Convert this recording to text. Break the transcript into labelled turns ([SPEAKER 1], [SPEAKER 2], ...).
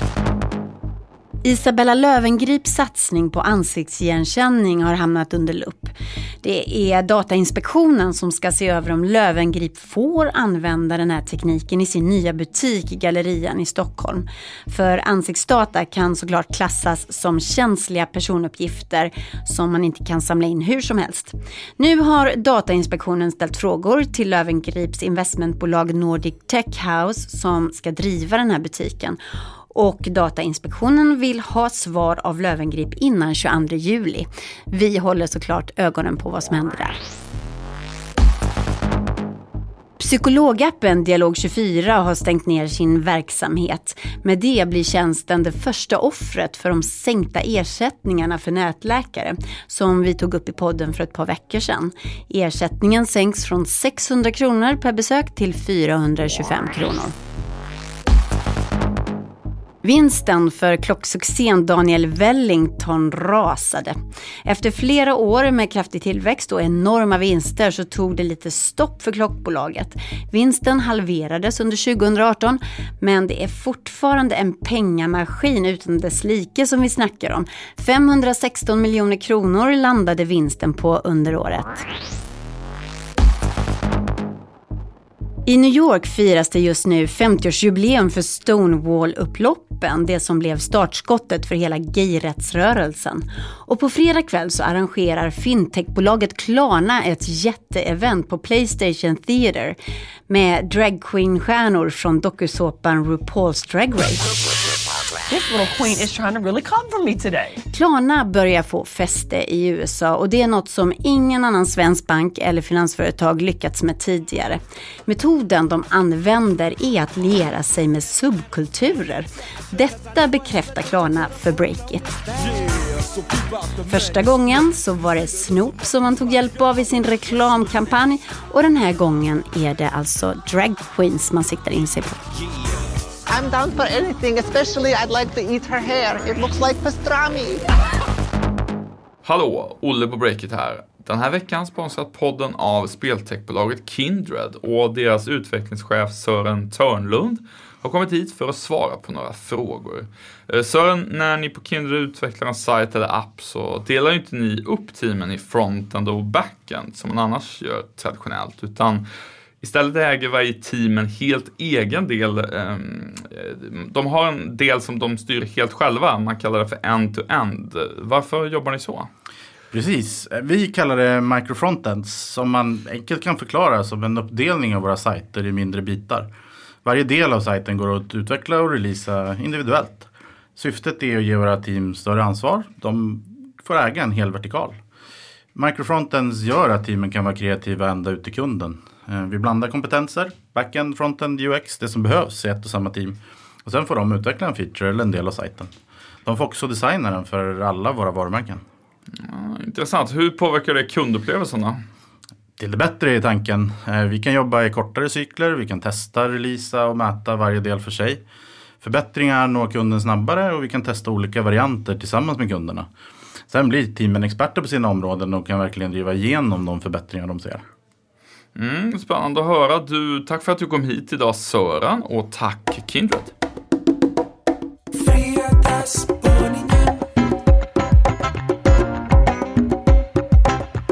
[SPEAKER 1] Isabella Lövengrips satsning på ansiktsigenkänning har hamnat under lupp. Det är Datainspektionen som ska se över om Lövengrip får använda den här tekniken i sin nya butik i Gallerian i Stockholm. För ansiktsdata kan såklart klassas som känsliga personuppgifter som man inte kan samla in hur som helst. Nu har Datainspektionen ställt frågor till Lövengrips investmentbolag Nordic Tech House som ska driva den här butiken och Datainspektionen vill ha svar av Lövengrip innan 22 juli. Vi håller såklart ögonen på vad som händer där. Psykologappen Dialog24 har stängt ner sin verksamhet. Med det blir tjänsten det första offret för de sänkta ersättningarna för nätläkare som vi tog upp i podden för ett par veckor sedan. Ersättningen sänks från 600 kronor per besök till 425 kronor. Vinsten för klocksuccén Daniel Wellington rasade. Efter flera år med kraftig tillväxt och enorma vinster så tog det lite stopp för klockbolaget. Vinsten halverades under 2018 men det är fortfarande en pengamaskin utan dess like som vi snackar om. 516 miljoner kronor landade vinsten på under året. I New York firas det just nu 50-årsjubileum för Stonewall-upploppen, det som blev startskottet för hela gayrättsrörelsen. Och på fredag kväll så arrangerar fintechbolaget Klarna ett jätteevent på Playstation Theater med dragqueen-stjärnor från dokusåpan RuPaul's Drag Race.
[SPEAKER 2] This little queen is trying to really come for me today.
[SPEAKER 1] Klarna börjar få fäste i USA och det är något som ingen annan svensk bank eller finansföretag lyckats med tidigare. Metoden de använder är att liera sig med subkulturer. Detta bekräftar Klarna för Breakit. Första gången så var det Snoop som man tog hjälp av i sin reklamkampanj och den här gången är det alltså drag queens man siktar in sig på.
[SPEAKER 3] I'm down for anything, especially I'd like to eat her hair. It looks like pastrami.
[SPEAKER 4] Hallå, Olle på Breakit här. Den här veckan sponsrat podden av speltechbolaget Kindred och deras utvecklingschef Sören Törnlund har kommit hit för att svara på några frågor. Eh, Sören, när ni på Kindred utvecklar en sajt eller app så delar ju inte ni upp teamen i frontend och backend som man annars gör traditionellt, utan Istället äger varje team en helt egen del. Ehm, de har en del som de styr helt själva. Man kallar det för end-to-end. -end. Varför jobbar ni så?
[SPEAKER 5] Precis. Vi kallar det microfrontends som man enkelt kan förklara som en uppdelning av våra sajter i mindre bitar. Varje del av sajten går att utveckla och releasa individuellt. Syftet är att ge våra team större ansvar. De får äga en hel vertikal. Microfrontends gör att teamen kan vara kreativa ända ut till kunden. Eh, Vi blandar kompetenser, backend, frontend, UX, det som behövs i ett och samma team. Och sen får de utveckla en feature eller en del av sajten. De får också designa den för alla våra varumärken.
[SPEAKER 4] Intressant. Hur påverkar det kundupplevelserna?
[SPEAKER 5] Till det bättre är tanken. Eh, Vi kan jobba i kortare cykler, vi kan testa, releasa och mäta varje del för sig. Förbättringar når kunden snabbare och vi kan testa olika varianter tillsammans med kunderna. Sen blir teamen experter på sina områden och kan verkligen driva igenom de förbättringar de ser.
[SPEAKER 4] Mm, spännande att höra. Du, tack för att du kom hit idag Sören och tack Kindred.